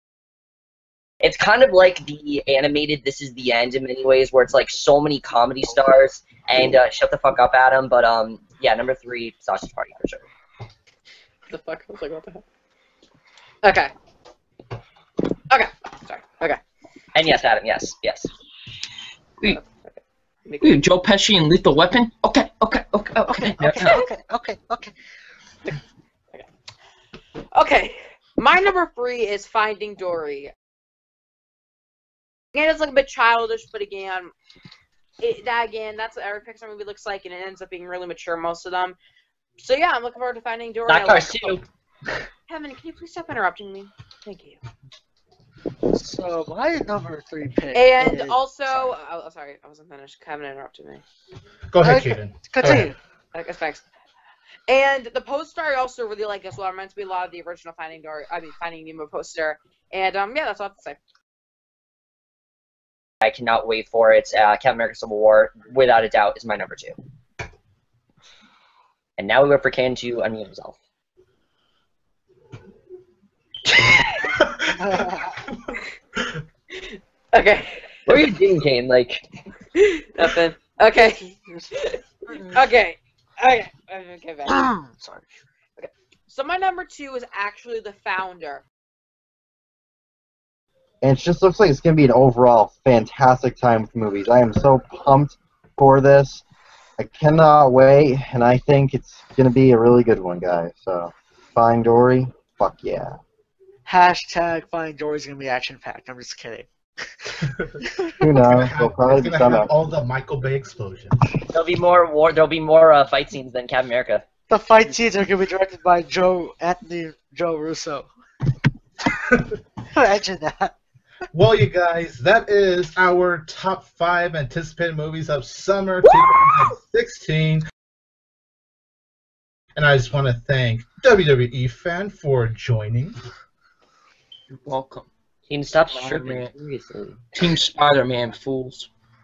It's kind of like the animated This Is the End in many ways, where it's like so many comedy stars and uh, shut the fuck up, Adam. But um, yeah, number three, Sausage Party for sure. the fuck? I was like, what the hell? Okay. Okay. Sorry. Okay. And yes, Adam, yes, yes. Ooh, Joe Pesci and Lethal Weapon. Okay, okay, okay, okay. Okay, okay, okay, okay. Okay. My number three is Finding Dory. Again, it's like a bit childish, but again, it, that again, that's what every Pixar movie looks like, and it ends up being really mature most of them. So yeah, I'm looking forward to Finding Dory. Not Cars the 2. Kevin, can you please stop interrupting me? Thank you. So my number three pick. And is- also, oh, oh, sorry, I wasn't finished. Kevin interrupted me. Go ahead, Okay. Caden. continue. Okay, thanks. And the poster I also really like as well. It reminds me a lot of the original Finding Dory. I mean, Finding Nemo poster. And um, yeah, that's all I have to say. I cannot wait for it. Uh, Captain America Civil War, without a doubt, is my number two. And now we wait for Ken to unmute himself. Okay. What are you doing, Kane? Like, Nothing. Okay. Okay. Okay. Okay. back. Sorry. Okay. So my number two is actually the founder. And it just looks like it's gonna be an overall fantastic time with movies. I am so pumped for this. I cannot wait, and I think it's gonna be a really good one, guys. So, Find Dory, fuck yeah. Hashtag Find Dory's gonna be action packed. I'm just kidding. Who knows? It's There'll probably be gonna some. have all the Michael Bay explosions. there'll be more war. There'll be more uh, fight scenes than Captain America. The fight scenes are gonna be directed by Joe Anthony Joe Russo. Imagine that. Well, you guys, that is our top five anticipated movies of summer 2016. And I just want to thank WWE fan for joining. You're welcome. Team, stop Spider-Man. stripping. Seriously. Team Spider-Man fools.